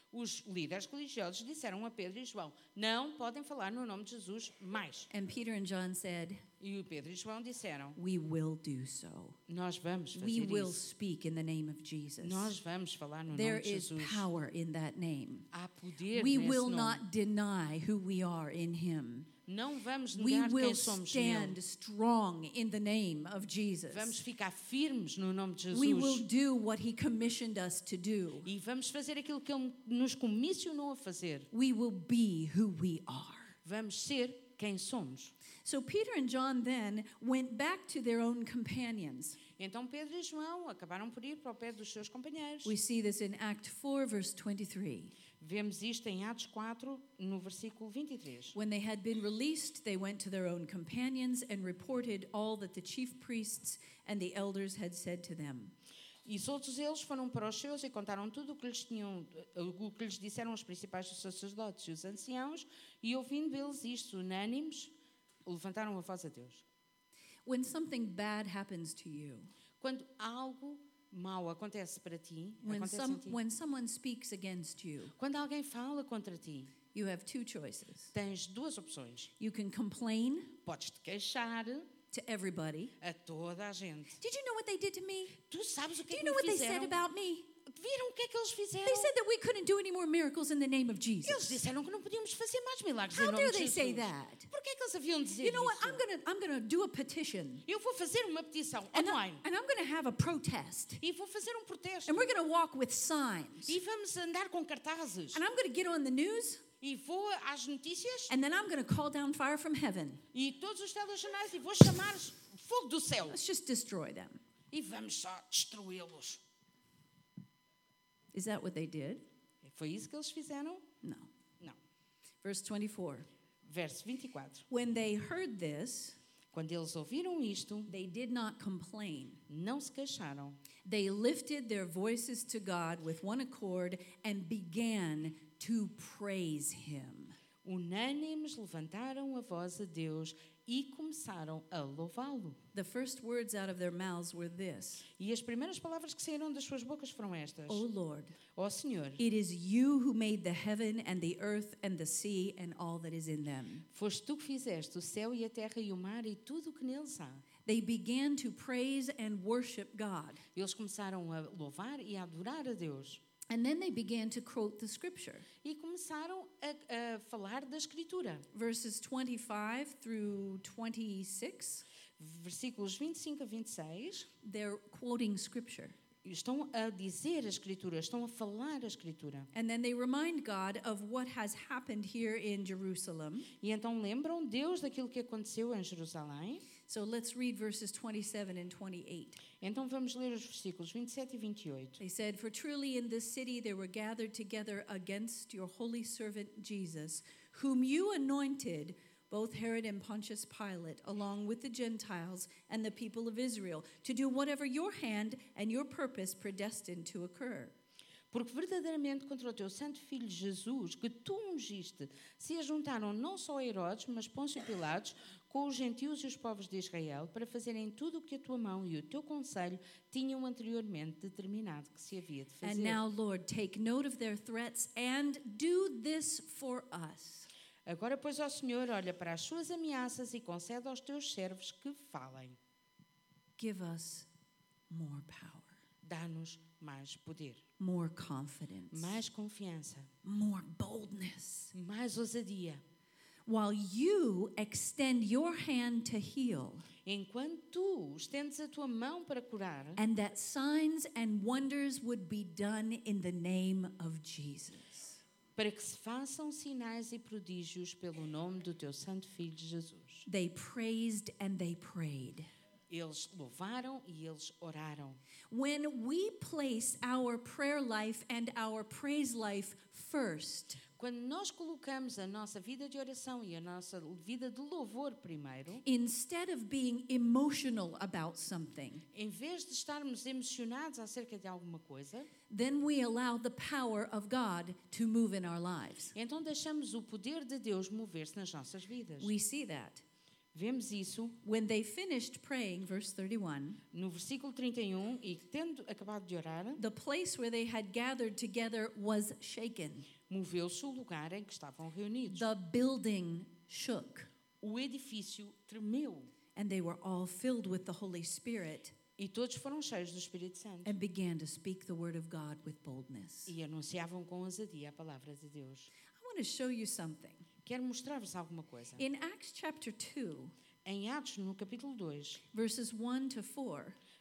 Os líderes religiosos disseram a Pedro e João: não podem falar no nome de Jesus mais. And Peter and John said, E o Pedro e João disseram: We will do so. nós vamos We fazer will isso. speak in the name of Jesus. Nós vamos falar no There nome de is Jesus. power in that name. Há poder We nesse will nome. not deny who we are in Him. Não vamos We negar will quem somos nele. stand strong in the name of Vamos Jesus. ficar firmes no nome de We will Jesus. do what He commissioned us to do. E vamos fazer aquilo que Ele nos comissionou a fazer. We will be who we are. Vamos ser quem somos. So Peter and John then went back to their own companions. Então Pedro e João acabaram por ir para o pé dos seus companheiros. We see this in Act 4, verse 23. Vemos isto em Atos 4, no versículo 23. When they had been released, they went to their own companions and reported all that the chief priests and the elders had said to them. E soltos eles foram para os seus e contaram tudo o que lhes tinham, o que lhes disseram os principais sacerdotes e os anciãos, e ouvindo eles isto unânimes, levantaram a voz a Deus. When something bad happens to you, Quando algo mau acontece para ti, when, acontece some, em ti, when someone speaks against you, quando alguém fala contra ti, you have two choices. tens duas opções. You can complain Podes te queixar to everybody. a toda a gente. Did you know what they did to me? Tu sabes o Do que you é que know me what they said fizeram? about me? Viram o que é que eles fizeram? They said that we couldn't do any more miracles in the name of Eles Jesus. disseram que não podíamos fazer mais milagres em How nome dare de they Jesus. say that? Porquê é que eles haviam de dizer You know what? isso? I'm gonna I'm gonna do a petition Eu vou fazer uma petição and, I, online and I'm gonna have a protest e vou fazer um protesto and we're gonna walk with signs e vamos andar com cartazes and I'm gonna get on the news e vou às notícias and then I'm gonna call down fire from heaven. e todos os telejornais e vou chamar fogo do céu Let's just destroy them. e vamos só destruí-los. Is that what they did? Foi isso que eles fizeram? No. Não. Verse 24. Verso 24. When they heard this, Quando eles ouviram isto, they did not complain. não se queixaram. They lifted their voices to God with one accord and began to praise him. Unânimes levantaram a voz a Deus e começaram a louvá-lo. The first words out of their mouths were this E as primeiras palavras que saíram das suas bocas foram estas: O Lord, Ó Senhor, it is you who made the heaven and the earth and the sea and all that is in them. foste tu que fizeste o céu e a terra e o mar e tudo o que neles há. They began to praise and worship God. Eles começaram a louvar e a adorar a Deus. And then they began to quote the scripture. E começaram a, a falar da Escritura. Verses 25 through 26, Versículos 25 a 26 they're quoting scripture. estão a dizer a Escritura, estão a falar a Escritura. And then they remind God of what has happened here in Jerusalem. E então lembram Deus daquilo que aconteceu em Jerusalém. So let's read verses 27 and 28. Então vamos ler os versículos 27 e 28. They said, For truly in this city there were gathered together against your holy servant Jesus, whom you anointed, both Herod and Pontius Pilate, along with the Gentiles and the people of Israel, to do whatever your hand and your purpose predestined to occur. Porque verdadeiramente contra o teu santo filho Jesus, que tu ungiste, se ajuntaram não só Herodes, mas Pôncio Pilatos, com os gentios e os povos de Israel, para fazerem tudo o que a tua mão e o teu conselho tinham anteriormente determinado que se havia de fazer. And now, Lord, take note of their threats and do this for us. Agora, pois, ó Senhor, olha para as suas ameaças e concede aos teus servos que falem. Give us more power, Dá-nos mais poder, more confidence, mais confiança, more boldness. mais ousadia. while you extend your hand to heal, Enquanto tu estendes a tua mão para curar, and that signs and wonders would be done in the name of Jesus. para que se façam sinais e prodígios pelo nome do teu santo filho Jesus. They praised and they prayed. Eles louvaram e eles oraram. When we place our prayer life and our praise life first, Quando nós colocamos a nossa vida de oração e a nossa vida de louvor primeiro, instead of being emotional about something, em vez de estarmos emocionados acerca de alguma coisa, then we allow the power of God to move in our lives. então deixamos o poder de Deus mover-se nas nossas vidas. We see that. Vemos isso When they finished praying, verse 31, no versículo 31 e tendo acabado de orar, the place where they had gathered together was shaken. moveu-se o lugar em que estavam reunidos. The building shook, O edifício tremeu and they were all filled with the Holy Spirit e todos foram cheios do Espírito Santo and began to speak the word of God with boldness. e anunciavam com ousadia a palavra de Deus. I want to show you something. Quero mostrar-vos alguma coisa. In Acts chapter 2, Em Atos, no capítulo 2, verses 1 to 4,